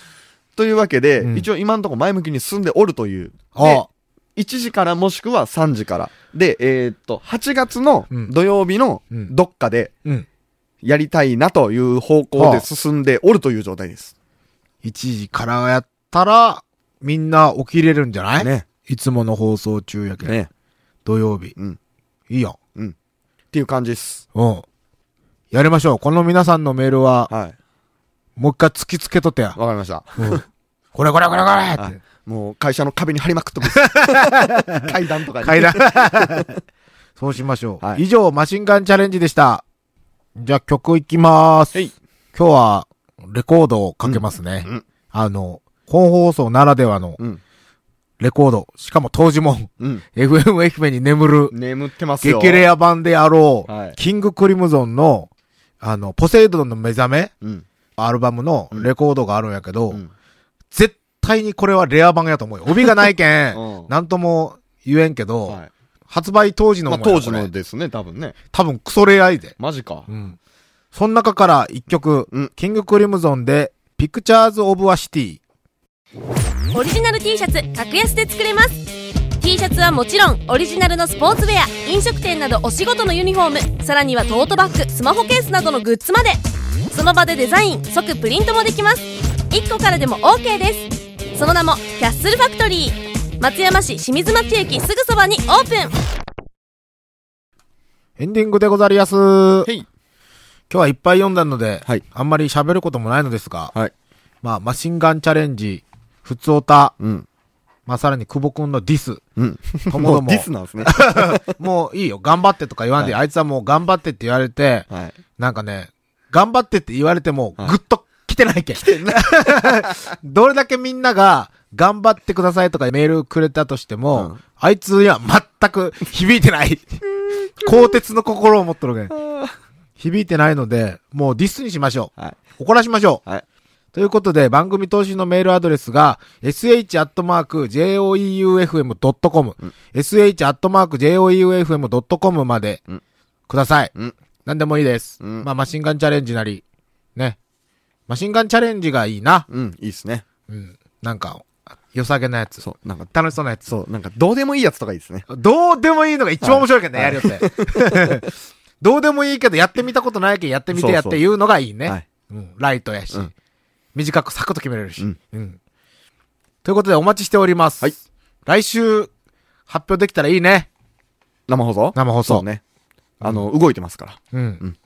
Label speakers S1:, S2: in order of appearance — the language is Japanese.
S1: というわけで、
S2: うん
S1: 一応今のところ前向きに進んでおるという。
S2: あ
S1: で、1時からもしくは3時から。で、えーっと、8月の
S2: うん
S1: 土曜日の
S2: うん
S1: どっかで
S2: うん。
S1: やりたいなという方向で進んでおるという状態です。
S2: 1時からやったら、みんな起きれるんじゃない？
S1: ね。
S2: いつもの放送中やけど。
S1: ね。
S2: 土曜日。
S1: うん。
S2: いいやん。
S1: うん。っていう感じです。
S2: うん。やりましょう。この皆さんのメールは、
S1: はい。
S2: もう一回突きつけとってや。
S1: わかりました。
S2: うん。これこれこれこれ
S1: はい
S2: って。
S1: もう会社の壁に貼りまくっとく。階段とかに。
S2: 階段。そうしましょう。
S1: はい
S2: 以上、マシンガンチャレンジでした。じゃあ曲いきまーす。
S1: はい
S2: 今日は、レコードをかけますね。
S1: うんうん
S2: あの、本放送ならではの
S1: うん。
S2: レコード。しかも当時も、
S1: うん。
S2: FM 愛媛に眠る、
S1: 眠ってますよ。
S2: 激レア版であろう、
S1: はい
S2: キングクリムゾンの、あの、ポセイドンの目覚め
S1: うん。
S2: アルバムのレコードがあるんやけど、
S1: うん。
S2: 絶対にこれはレア版やと思うよ。帯がないけん
S1: うん、
S2: なんとも言えんけど、
S1: はい。
S2: 発売当時の
S1: まあ
S2: もんや
S1: 当時のですね、多分ね。
S2: 多分クソレアいで。
S1: マジか。
S2: うん。その中から一曲、
S1: うん
S2: キングクリムゾンで、ピクチャーズ・オブ・ア・シティ。
S3: オリジナル T シャツ格安で作れます。T シャツはもちろんオリジナルのスポーツウェア飲食店などお仕事のユニフォームさらにはトートバッグスマホケースなどのグッズまで。その場でデザイン即プリントもできます。1個からでも OK です。その名もキャッスルファクトリー。松山市清水町駅すぐそばにオープン。
S2: エンディングでござりやす。今。日はいっぱい読んだので、
S1: はい。
S2: あんまり喋ることもないのですが、
S1: はい。
S2: まあ、マシンガンチャレンジ、ふつおた、
S1: うん。
S2: まあ、さらに久保くんのディス、
S1: うん。
S2: ともども
S1: ディスなんですね。
S2: もういいよ、頑張ってとか言わんで、
S1: は
S2: あいつはもう頑張ってって言われて、
S1: はい。
S2: なんかね、頑張ってって言われても、
S1: はい
S2: ぐっと来てないけん。どれだけみんなが、頑張ってくださいとかメールくれたとしても、
S1: うん
S2: あいつには全く響いてない。鋼鉄の心を持っとるけん。響いてないので、もうディスにしましょ
S1: はい。
S2: う。怒らしましょう。
S1: はい。
S2: ということで、番組投資のメールアドレスが、sh.joeufm.com、sh.joeufm.com まで
S1: うん、
S2: ください。
S1: うん。
S2: 何でもいいです。
S1: うん
S2: まあ、マシンガンチャレンジなり、ね。マシンガンチャレンジがいいな。
S1: うん。いいっすね。
S2: うん。なんか、良さげなやつ。
S1: そう。なんか、
S2: 楽しそうなやつ。
S1: そう。なんか、どうでもいいやつとかいいですね。
S2: どうでもいいのが一番面白いけどね、
S1: はい
S2: やりよって。どうでもいいけど、やってみたことないけど、やってみてやっていうのがいいね。
S1: はい。
S2: うん。ライトやし。
S1: うん
S2: 短くサクッと決めれるし。
S1: うん
S2: うん。ということで、お待ちしております。
S1: はい。
S2: 来週、発表できたらいいね。
S1: 生放送？
S2: 生放送
S1: そうね。あの、動いてますから。
S2: うん。
S1: ん